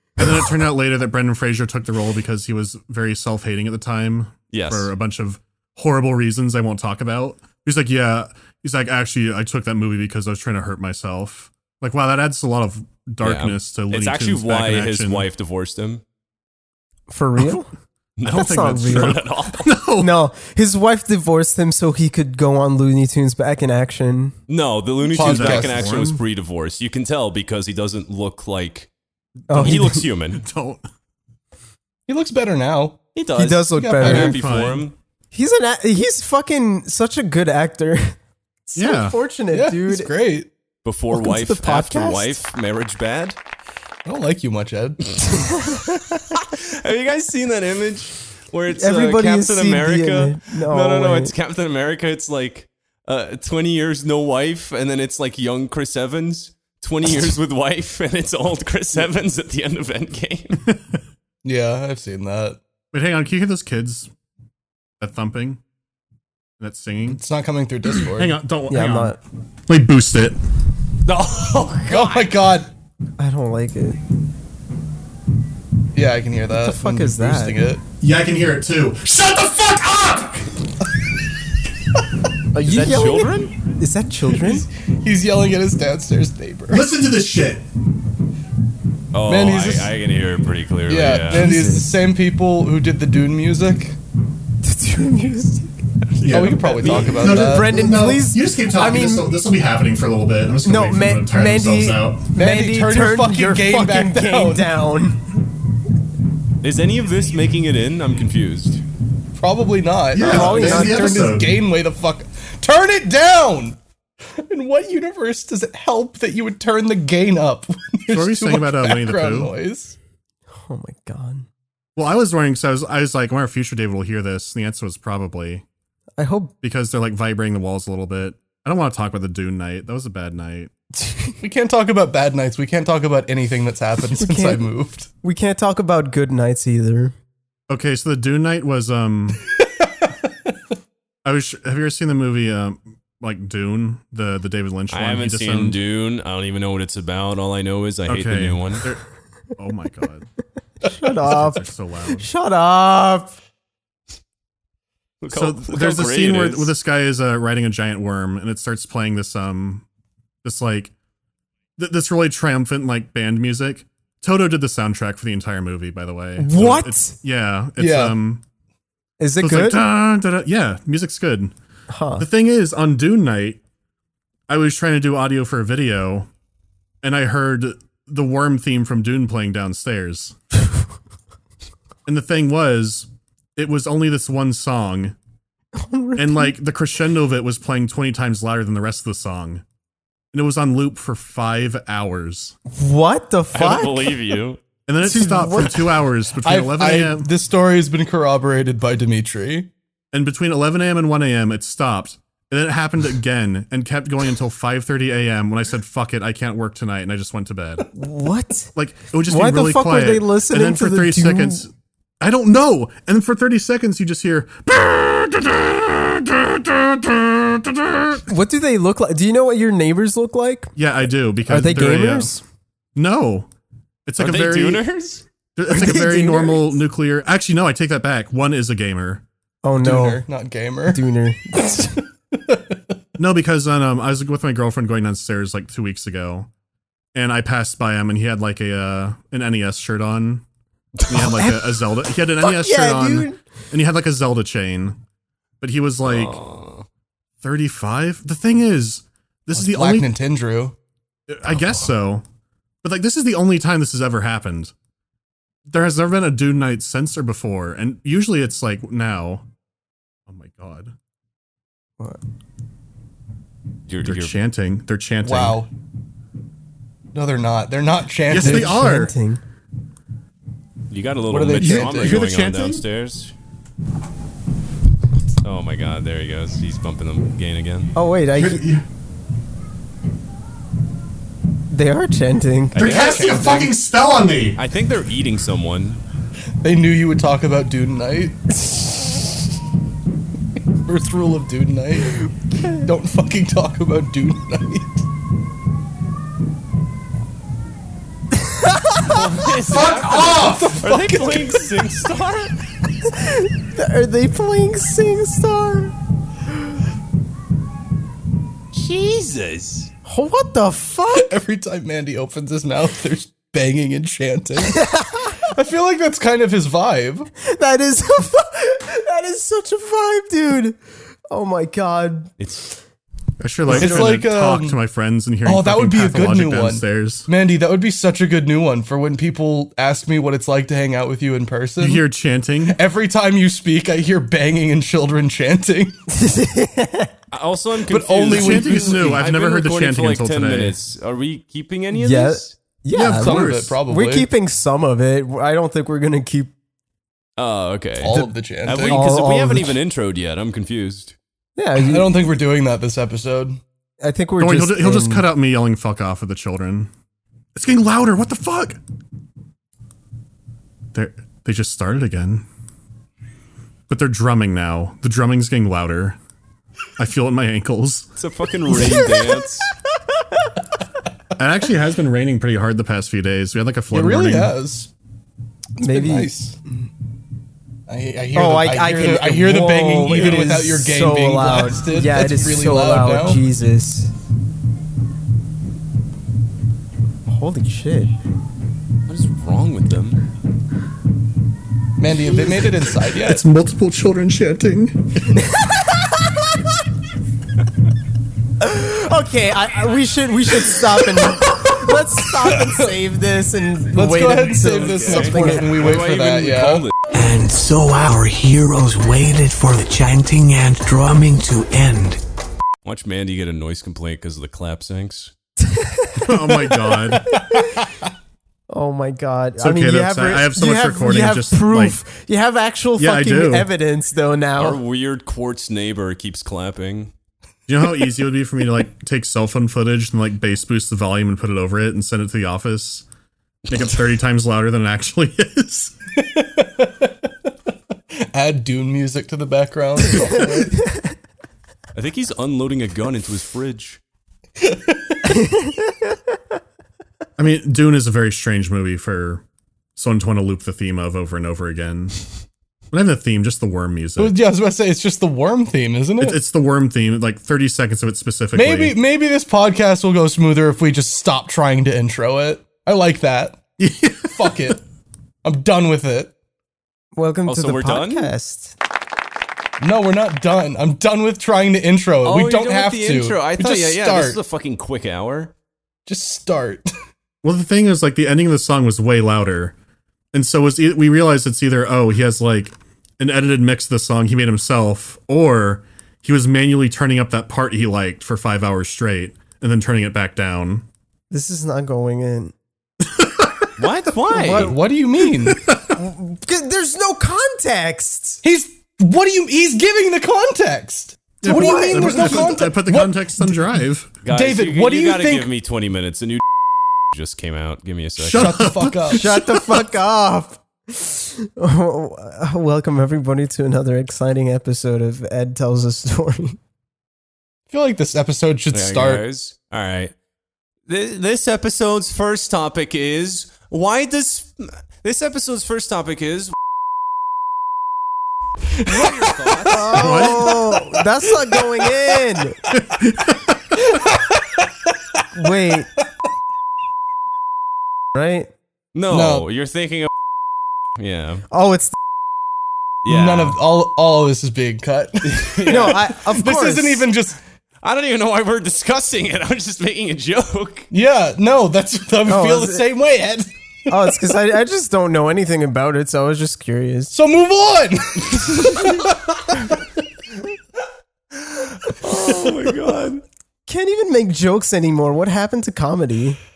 And then it turned out later that Brendan Fraser took the role because he was very self-hating at the time Yes. for a bunch of horrible reasons I won't talk about. He's like, yeah, he's like, actually, I took that movie because I was trying to hurt myself. Like, wow, that adds a lot of darkness to. Looney It's actually Tunes back why in his action. wife divorced him. For real? I don't That's think not that's real. true. Not at all. No, no, his wife divorced him so he could go on Looney Tunes back in action. No, the Looney Tunes Podcast back in action was one. pre-divorce. You can tell because he doesn't look like Oh, he looks human. Don't. He looks better now. He does. He does look got I'm better. better. happy Fine. for him. He's an a- he's fucking such a good actor. so Yeah. fortunate, Yeah, he's dude. great. Before Welcome to wife, the after podcast. wife, marriage bad. I don't like you much, Ed. Have you guys seen that image where it's Everybody uh, has Captain seen the America? image. no, No, no, no. wait. It's Captain America. It's like uh, 20 years no wife, and then it's like young Chris Evans. 20 years with wife, and it's old Chris Evans at the end of Endgame. yeah, I've seen that. Wait, hang on. Can you hear those kids? That thumping, that singing. It's not coming through Discord. Hang on. Don't. Yeah, hang I'm on. not. Like boost it. oh, Oh my god. I don't like it. Yeah, I can hear that. What fuck is that? Boosting it. Yeah, I can hear it too. Shut the fuck up! Are you is that yelling at- children? Is that children? He's yelling at his downstairs neighbor. Listen to this shit. Oh, Man, he's I, just- I can hear it pretty clearly. Yeah, Oh, Yeah, and these the Jesus. same people who did the Dune music. Oh, we could probably talk about that. Brendan, no, please- You just keep talking. I mean- this, will, this will be happening for a little bit. I'm just gonna wait No, for Ma- them to tire Mandy, themselves out. Mandy, turn your fucking game back down. down. Is any of this making it in? I'm confused. Probably not. Yeah, Probably this is not. the Turned his episode. game way the fuck. Turn it down. In what universe does it help that you would turn the gain up? When were we there's too saying much about, uh, Winnie the background Pooh? noise. Oh my god. Well, I was wondering, so I was, I was like, when our future David will hear this, and the answer was probably I hope. because they're like vibrating the walls a little bit. I don't want to talk about the Dune night. That was a bad night. We can't talk about bad nights. We can't talk about anything that's happened since I can't. moved. We can't talk about good nights either. Okay, so the Dune night was um. I was. Have you ever seen the movie um like Dune, the the David Lynch one? I He haven't just, seen um, Dune. I don't even know what it's about. All I know is I hate the Okay. new one. They're- Oh my god, Shut up. they're so loud. Shut up. Look so how- look how there's the great scene it where, is. where this guy is uh, riding a giant worm and it starts playing this um this like th- this really triumphant like band music toto did the soundtrack for the entire movie by the way So What? it's- yeah it's Yeah. um Is it so it's like, good? dun, dun, dun. yeah music's good huh. the thing is on dune night i was trying to do audio for a video and i heard the worm theme from dune playing downstairs and the thing was it was only this one song Oh, and like the crescendo of it was playing 20 times louder than the rest of the song and it was on loop for five hours What the I don't fuck? believe you. and then it stopped for two hours between I've- 11 I- a.m this story has been corroborated by Dimitri. and between 11 a.m and 1 a.m it stopped and then it happened again and kept going until 5.30 a.m when i said fuck it i can't work tonight and i just went to bed What? like it would just Why be the really fuck were quiet they listening and then to for the three Dune? seconds i don't know and then for 30 seconds you just hear What do they look like? Do you know what your neighbors look like? yeah i do because Are they they're a, uh, gamers? no it's like Are a they very tuners? It's like a they very tuners? normal nuclear. Actually, no, I take that back. One is a gamer. Oh no. Tuner, not gamer. Dooner. No, because on, um, I was with my girlfriend going downstairs like two weeks ago, and I passed by him, and he had like a uh, an NES shirt on. And he had like a, a Zelda. He had an NES shirt yeah, on, dude. and he had like a Zelda chain. But he was like thirty five. The thing is, this is the Black only. Nintendo. I guess so. But like, this is the only time this has ever happened. There has never been a Dune Knight censor before, and usually it's like now. Oh my god. You're, They're you're- chanting. They're chanting. Wow. No, they're not. They're not chanting. Yes, they are. Chanting. you got a What little are they midsummer chanting? going Hear the on chanting? downstairs. Oh my god, there he goes. He's bumping the gain again. Oh wait, I They're they are chanting. I think, casting a fucking spell on me. I think they're eating someone. They knew you would talk about Dune Night. First rule of Dune Night: don't fucking talk about Dune Night. Fuck off! Are they playing SingStar? Are they playing Sing Star? Jesus. Oh, what the fuck? Every time Mandy opens his mouth, there's banging and chanting. I feel like that's kind of his vibe. That is a fu- that is such a vibe, dude. Oh my god. It's I sure like It's trying like, to talk um, to my friends and hearing. oh, that would fucking be a good pathologic new one. downstairs. Mandy, that would be such a good new one for when people ask me what it's like to hang out with you in person. You hear chanting. Every time you speak, I hear banging and children chanting. Also, I'm confused. only when Chanting is new. I've never been heard the recording chanting for like until 10 today. Minutes. Are we keeping any of Yeah. this? Yeah, Yeah, of Some of course. it, probably. We're keeping some of it. I don't think we're gonna keep. Oh, okay. all of the Have chanting. we? I Because All- we all haven't the- even introed yet. I'm confused. Yeah, you- don't think we're doing that this episode. I think we're. Don't worry, just he'll, ju- he'll just in- cut out me yelling "fuck off" at the children. It's getting louder. What the fuck? They they just started again, but they're drumming now. The drumming's getting louder. I feel it in my ankles. It's a fucking rain dance. It actually has been raining pretty hard the past few days. We had like a It flood really warning. has. Maybe. Nice. I, I hear, Oh, the, I, I, I hear can. the, I hear the whoa, banging even it without is your game so being loud. blasted. Yeah, That's it is really so loud, loud. now. Jesus. Holy shit! what is wrong with them? Mandy, have they made it inside yet? It's multiple children chanting. Okay, I, I, we should we should stop and let's stop and save this and Let's wait go ahead and until save this next something part and we wait Why for even that. call Yeah. it? And so our heroes waited for the chanting and drumming to end. Watch Mandy get a noise complaint because of the clap sinks. oh my god. Oh my god! I okay, mean, you that's- have, re- I have so you much recording, You have just, proof. you have actual Yeah, I do. fucking evidence, though. Our Now, weird quartz neighbor keeps clapping. You know how easy it would be for me to like take cell phone footage and like bass boost the volume and put it over it and send it to the office, make it thirty times louder than it actually is. Add Dune music to the background. I think he's unloading a gun into his fridge. I mean, Dune is a very strange movie for someone to want to loop the theme of over and over again. Not even the theme, just the worm music. yeah, I was about to say it's just the worm theme, isn't It's- it? it's the worm theme, like thirty seconds of it specifically. Maybe maybe this podcast will go smoother if we just stop trying to intro it. I like that. Fuck it. I'm done with it. welcome Oh, Also, to the we're done? podcast. No, we're not done. I'm done with trying to intro it. Oh, we you're don't done with have the to. Intro. I We thought, just yeah, yeah, start. this is a fucking quick hour. just start. Well, the thing is, like the ending of the song was way louder, and so was e- we realized it's either oh he has like an edited mix of the song he made himself, or he was manually turning up that part he liked for five hours straight and then turning it back down. This is not going in. What? Why? what, what do you mean? There's no context. He's what do you he's giving the context. what do you mean I there's put no the- context? I put the What- context on drive. Guys, David, you, what do you gotta think- give me 20 minutes. A new just came out. Give me a second. Shut Shut the fuck up. Shut the fuck up. Oh, uh, welcome everybody to another exciting episode of Ed Tells a Story. I feel like this episode should Yeah, start. guys. All right. Th- This episode's first topic is why does this episode's first topic is What are your thoughts? Oh, that's not going in. Wait. Right? No, No. you're thinking of yeah, Oh, it's yeah. None of all all of this is being cut. no. I, of this course, isn't even just I don't even know why we're discussing it. I'm just making a joke. Yeah, no, that's I Oh, feel the is it- same way, Ed. Oh, it's because I, I just don't know anything about it, so I was just curious. So move on. Oh my god. Can't even make jokes anymore. What happened to comedy?